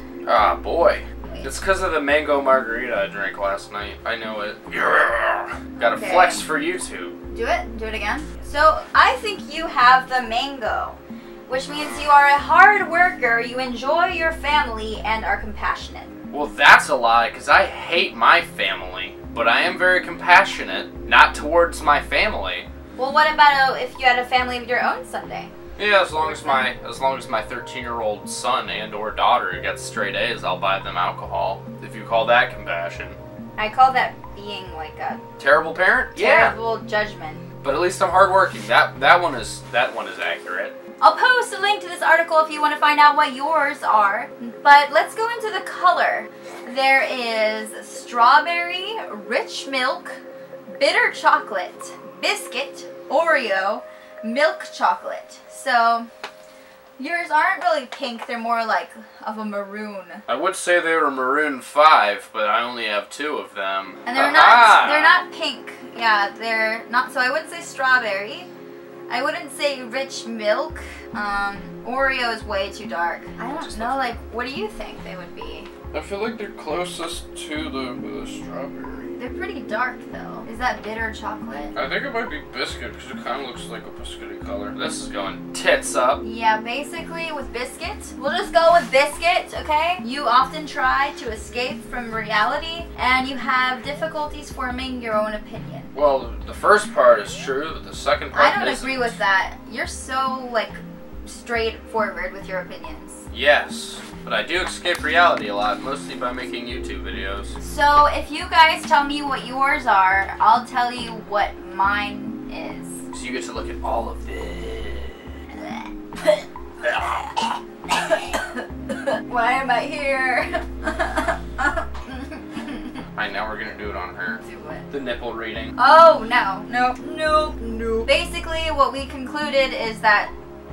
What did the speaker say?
Ah boy. It's because of the mango margarita I drank last night. I know it. Yeah. Got a Okay. flex for YouTube. Do it, do it again. So, I think you have the mango, which means you are a hard worker, you enjoy your family, and are compassionate. Well, that's a lie, because I hate my family. But I am very compassionate, not towards my family. Well, what about uh, if you had a family of your own someday? Yeah, as long as my as long as my 13 year old son and or daughter gets straight A's, I'll buy them alcohol. If you call that compassion. I call that being like a Terrible parent? Yeah. Terrible judgment. But at least I'm hardworking. That that one is that one is accurate. I'll post a link to this article if you want to find out what yours are. But let's go into the color. There is strawberry, rich milk, bitter chocolate, biscuit, Oreo, milk chocolate. So yours aren't really pink, they're more like of a maroon. I would say they were maroon five, but I only have two of them. And they're not they're not pink. Yeah, they're not so I wouldn't say strawberry. I wouldn't say rich milk. Um, Oreo is way too dark. I don't know, like what do you think they would be? I feel like they're closest to the, the strawberry. They're pretty dark though. Is that bitter chocolate? I think it might be biscuit because it kind of looks like a biscuity color. This is going tits up. Yeah, basically with biscuit. We'll just go with biscuit, okay? You often try to escape from reality and you have difficulties forming your own opinion. Well, the first part is true, but the second part I don't isn't. agree with that. You're so like straightforward with your opinions. Yes, but I do escape reality a lot, mostly by making YouTube videos. So if you guys tell me what yours are, I'll tell you what mine is. So you get to look at all of this. Why am I here? Alright, now we're gonna do it on her. Do it. The nipple reading. Oh no, no, no, no. Basically, what we concluded is that